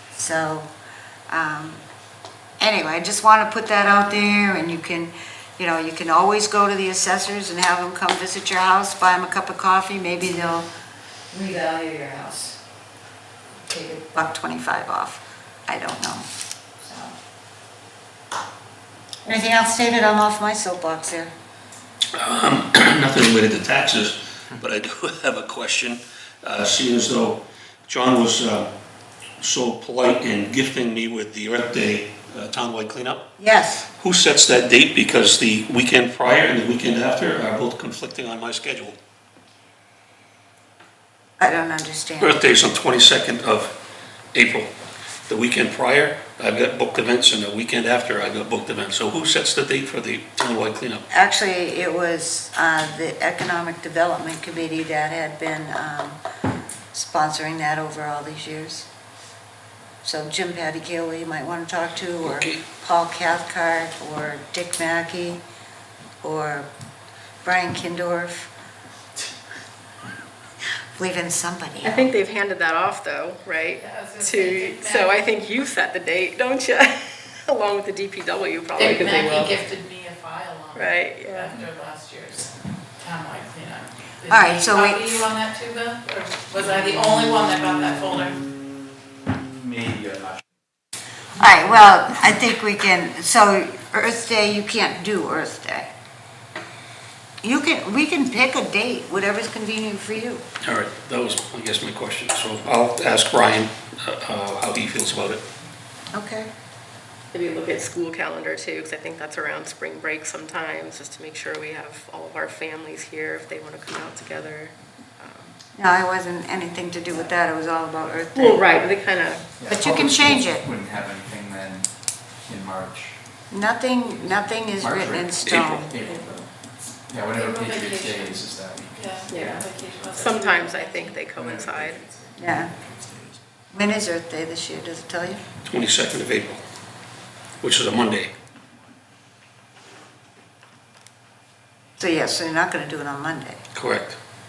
So, um, anyway, I just want to put that out there, and you can, you know, you can always go to the assessors and have them come visit your house, buy them a cup of coffee, maybe they'll revalue your house. Take it, buck 25 off. I don't know. so. Anything else, David? I'm off my soapbox there. Um, nothing related to taxes, but I do have a question. Uh, Seeing as though John was uh, so polite in gifting me with the Earth Day uh, townwide cleanup, Yes, who sets that date? Because the weekend prior and the weekend after are both conflicting on my schedule. I don't understand. Earth Day is on 22nd of April. The weekend prior, I've got booked events, and the weekend after, I've got booked events. So who sets the date for the townwide cleanup? Actually, it was uh, the Economic Development Committee that had been um, sponsoring that over all these years. So Jim Patticaole, you might want to talk to, or Okay. Paul Cathcart, or Dick Mackey, or Brian Kindorf. Believe in somebody. I think they've handed that off though, right? Yeah, I was gonna say, To, Dick so I Mackey. think you set the date, don't you? Along with the DPW probably. Dick 'cause they will. Mackey gifted me a file on Right, it yeah. after last year's townwide cleanup. Did All right, he so we- copy you on that too, Beth? Or was I the only one that got that folder? Mm. Maybe I'm not. All right, well, I think we can, so Earth Day, you can't do Earth Day. You can, we can pick a date, whatever's convenient for you. All right, that was, I guess, my question. So I'll ask Brian uh, uh, how he feels about it. Okay. Maybe look at school calendar too, because I think that's around spring break sometimes, just to make sure we have all of our families here if they want to come out together. No, it wasn't anything to do with that, it was all about Earth Day. Well, right, but they kind of, Yeah, But you can public change schools it. Wouldn't have anything then in March. Nothing, nothing is March, written right? in stone. April. Yeah, whatever April Patriots Day vacation. is, is that week. Yeah. Yeah. vacation was it? sometimes I think they coincide. Yeah. When is Earth Day this year, does it tell you? 22nd of April, which is a Monday. So yes, so you're not gonna do it on Monday. Correct.